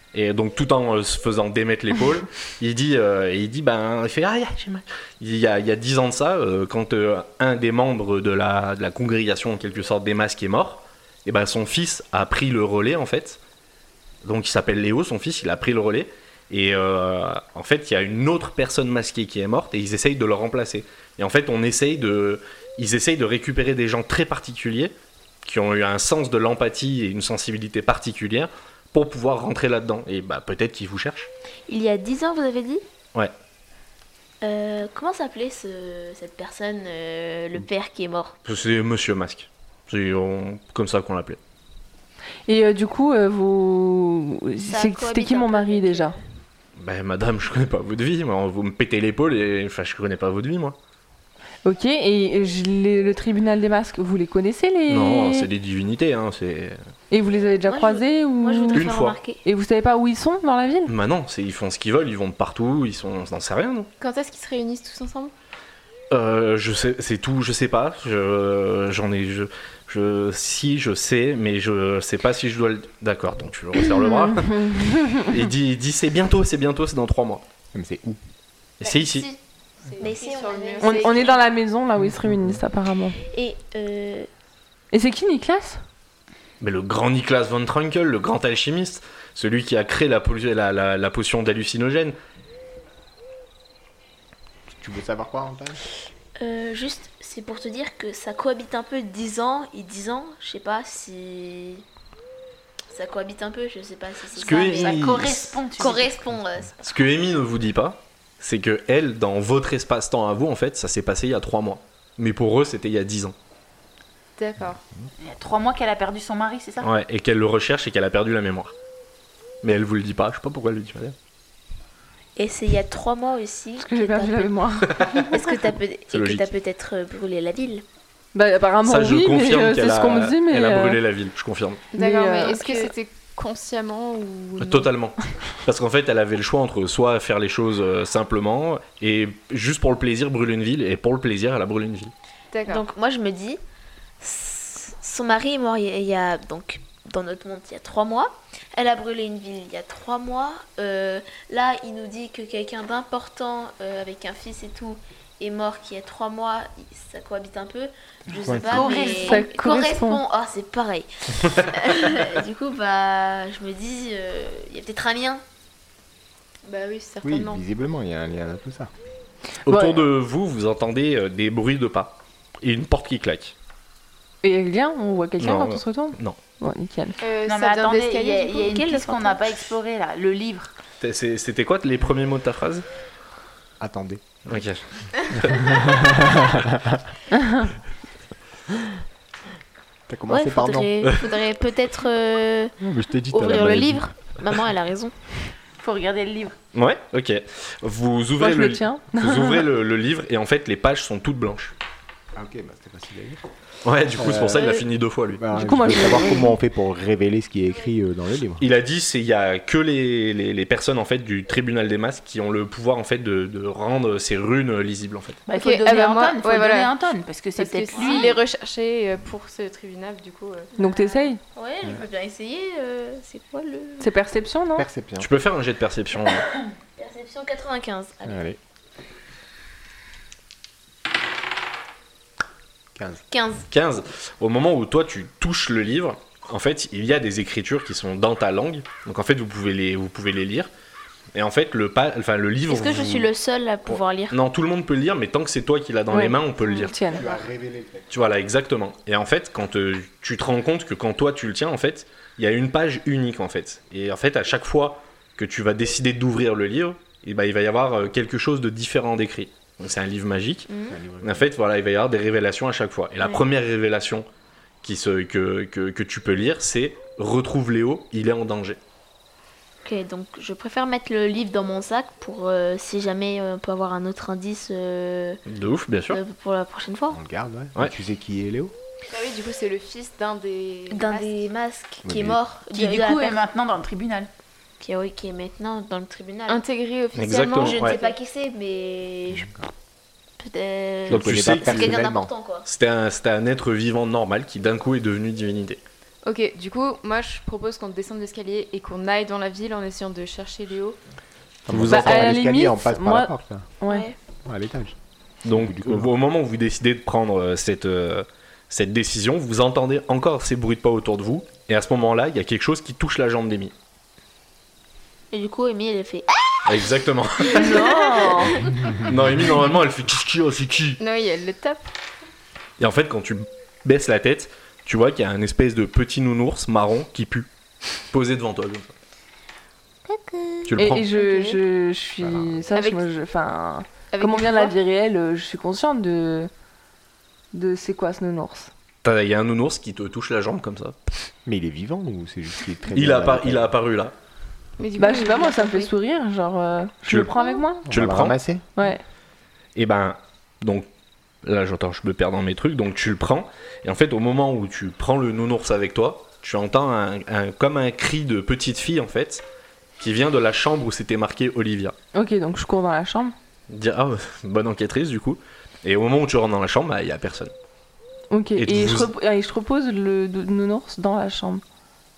Et donc tout en euh, se faisant démettre l'épaule, il dit, euh, il dit, ben, il fait, aïe, j'ai mal. Il y a, il y a 10 ans de ça, euh, quand euh, un des membres de la, de la congrégation, en quelque sorte, des masques est mort, et ben son fils a pris le relais, en fait. Donc il s'appelle Léo, son fils, il a pris le relais. Et euh, en fait, il y a une autre personne masquée qui est morte et ils essayent de le remplacer. Et en fait, on essaye de, ils essayent de récupérer des gens très particuliers qui ont eu un sens de l'empathie et une sensibilité particulière pour pouvoir rentrer là-dedans. Et bah peut-être qu'ils vous cherchent. Il y a 10 ans, vous avez dit Ouais. Euh, comment s'appelait ce, cette personne, euh, le père qui est mort C'est Monsieur Masque. C'est on- comme ça qu'on l'appelait. Et euh, du coup, euh, vous... Ça c'est- cohabite C'était qui un mon peu mari, avec, déjà Ben madame, je connais pas votre vie, moi. vous me pétez l'épaule et enfin je connais pas votre vie moi. Ok, et je l'ai- le tribunal des masques, vous les connaissez les Non, c'est des divinités, hein, c'est. Et vous les avez déjà Moi, je- croisés ou... Moi, je voudrais Une faire fois. remarquer. Et vous savez pas où ils sont dans la ville Bah non, c'est ils font ce qu'ils veulent, ils vont de partout, ils sont. On n'en sait rien, non Quand est-ce qu'ils se réunissent tous ensemble Euh, je sais, c'est tout, je sais pas. Je, j'en ai, je, je, si je sais, mais je sais pas si je dois. le... D'accord, donc tu resserres le bras. il dit, il dit, c'est bientôt, c'est bientôt, c'est dans trois mois. Mais c'est où Et c'est ici. Mais si, on avait- on, on est dans la maison là où ils se réunissent apparemment. Et euh, Et c'est qui Nicolas Mais le grand Niklas von Trunkel, le grand alchimiste, celui qui a créé la, polu- la, la- la potion d'hallucinogène. Tu veux savoir quoi, Antoine euh, juste, c'est pour te dire que ça cohabite un peu 10 ans et 10 ans, je sais pas si. Ça cohabite un peu, je sais pas si c'est Ce ça. que mais il- ça Ça correspond, tu sais. correspond. euh, Ce que Amy ne vous dit pas, c'est que elle, dans votre espace-temps à vous, en fait, ça s'est passé il y a trois mois. Mais pour eux, c'était il y a dix ans. D'accord. Il y a trois mois qu'elle a perdu son mari, c'est ça Ouais, et qu'elle le recherche et qu'elle a perdu la mémoire. Mais elle vous le dit pas, je sais pas pourquoi elle le dit pas. d'ailleurs. Et c'est il y a 3 mois aussi. Parce que j'ai perdu la mémoire. Est-ce que t'as peut- et que logique. t'as peut-être euh, brûlé la ville bah apparemment Ça, je oui, mais confirme euh, c'est qu'elle ce qu'on me a, dit, mais elle a euh, brûlé la ville, je confirme. D'accord, Mais, mais euh, est-ce que que- c'était consciemment ou. non Totalement. Parce qu'en fait, elle avait le choix entre soit faire les choses euh, simplement et juste pour le plaisir brûler une ville, et pour le plaisir, elle a brûlé une ville. D'accord. Donc moi je me dis, s- son mari est mort il y a- il y a donc dans notre monde il y a trois mois. Elle a brûlé une ville il y a trois mois. Euh, là il nous dit que quelqu'un d'important euh, avec un fils et tout est mort qui a 3 mois, ça cohabite un peu. Je Ouais, sais pas, ça- mais Ça Il correspond. correspond. Ah, c'est pareil. Euh, du coup, bah, je me dis, euh, il y a peut-être un lien. Bah oui, Oui, certainement. visiblement, il y a un lien à tout ça. Autour Ouais. de vous, vous entendez euh, des bruits de pas et une porte qui claque. euh, Et il y a quelqu'un On voit quelqu'un Non, quand non. on se retourne Non. Bon, nickel. Euh, Non, mais ça vient attendez, il y a, d'escalier. il y a une pièce qu'on n'a pas explorée là, le livre. C'est- c'est- C'était quoi les premiers mots de ta phrase Attendez. Ok. T'as commencé par non. faudrait, faudrait peut-être euh, Non, Mais je t'ai dit, t'as la ouvrir le maladie. livre. Maman, elle a raison. Faut regarder le livre. Ouais, ok. Vous Moi, ouvrez, je le le, tiens. vous ouvrez le- le livre et en fait les pages sont toutes blanches. Ah, ok, bah, c'était facile à lire. Ouais, du coup c'est pour ça qu'il a Euh, fini deux fois lui. Bah, Du coup, moi, je je- veux savoir comment on fait pour révéler ce qui est écrit euh, dans le livre. Il a dit c'est il y a que les, les, les personnes en fait du tribunal des masques qui ont le pouvoir en fait de, de rendre ces runes lisibles en fait. Bah, il Ok, faut le donner ah bah à moi- Anton, faut ouais, le voilà. donner à Anton, parce que c'est Parce que peut-être s'il lui. est recherché euh, pour ce tribunal, du coup. euh, Donc t'essayes Ouais, je peux bien essayer. euh, c'est quoi le. C'est perception, non Perception. Tu peux faire un jet de perception. hein. Perception 95. Allez. Allez. 15. 15. 15. Au moment où toi tu touches le livre, en fait il y a des écritures qui sont dans ta langue. Donc en fait vous pouvez les vous pouvez les lire. Et en fait le pas enfin le livre. Est-ce que je vous- suis le seul à pouvoir lire Non tout le monde peut le lire mais tant que c'est toi qui l'as dans Ouais. les mains on peut le lire. Tienne. as révélé le texte. Tu vois là, exactement. Et en fait, quand euh, tu te rends compte que quand toi tu le tiens, en fait, il y a une page unique en fait. Et en fait, à chaque fois que tu vas décider d'ouvrir le livre, eh ben, il va y avoir euh, quelque chose de différent décrit. Donc c'est un livre magique. En fait, voilà, il va y avoir des révélations à chaque fois. Et la Mmh. Ouais. première révélation qui se, que, que, que tu peux lire, c'est Retrouve Léo, il est en danger. Ok, donc je préfère mettre le livre dans mon sac pour euh, si jamais euh, on peut avoir un autre indice euh, De ouf, bien sûr. euh, pour la prochaine fois. On le garde, ouais. Ouais. Tu sais qui est Léo Bah oui, du coup, c'est le fils d'un des. D'un masques. des masques Oui, qui est mais- mort, Qui du de la coup est per- maintenant dans le tribunal. qui, oui, qui est maintenant dans le tribunal. Intégré officiellement. Exactement, je ne ouais. sais pas qui c'est, mais je... peut-être Donc, Je le tu connais sais pas que c'est quelqu'un personnellement. d'important quoi. C'était un, c'était un être vivant normal qui d'un coup est devenu divinité. Ok, du coup, moi je propose qu'on descende l'escalier et qu'on aille dans la ville en essayant de chercher Léo. Vous Bah, entend à la limite, on passe par moi- la porte, là. Ouais. à l'étage. Donc Du coup, au, non. au moment où vous décidez de prendre euh, cette, euh, cette décision, vous entendez encore ces bruits de pas autour de vous, et à ce moment-là, il y a quelque chose qui touche la jambe d'Emmy. Et du coup, Amy, elle fait Exactement. Non non, Amy, normalement, elle fait Qu'est-ce qu'il y a C'est qui Non, oui, elle le tape. Et en fait, quand tu baisses la tête, tu vois qu'il y a un espèce de petit nounours marron qui pue, posé devant toi. comme ça. Tu le Et, prends. et je, Ok. je, je suis. Voilà. Ça, Avec- je, enfin, Avec comment une vient la foi. vie réelle euh, Je suis consciente de. de c'est quoi ce nounours T'as- Il y a un nounours qui te touche la jambe comme ça. Mais il est vivant ou c'est juste qu'il est très Il bien a, à appar- l'étage il a apparu là. Mais du Bah, coup, je sais pas, il moi, a ça me fait compris. sourire. Genre, euh, Tu je le le prends avec moi On Tu va le prends ramasser Ouais. Et ben, donc là, j'entends, je me perds dans mes trucs, donc tu le prends. Et en fait, au moment où tu prends le nounours avec toi, tu entends un, un- comme un cri de petite fille, en fait, qui vient de la chambre où c'était marqué Olivia. Ok, donc je cours dans la chambre. Dire, ah, bonne enquêtrice, du coup. Et au moment où tu rentres dans la chambre, bah, il y a personne. Ok, Et et, vous- je, rep- et je repose le d- nounours dans la chambre.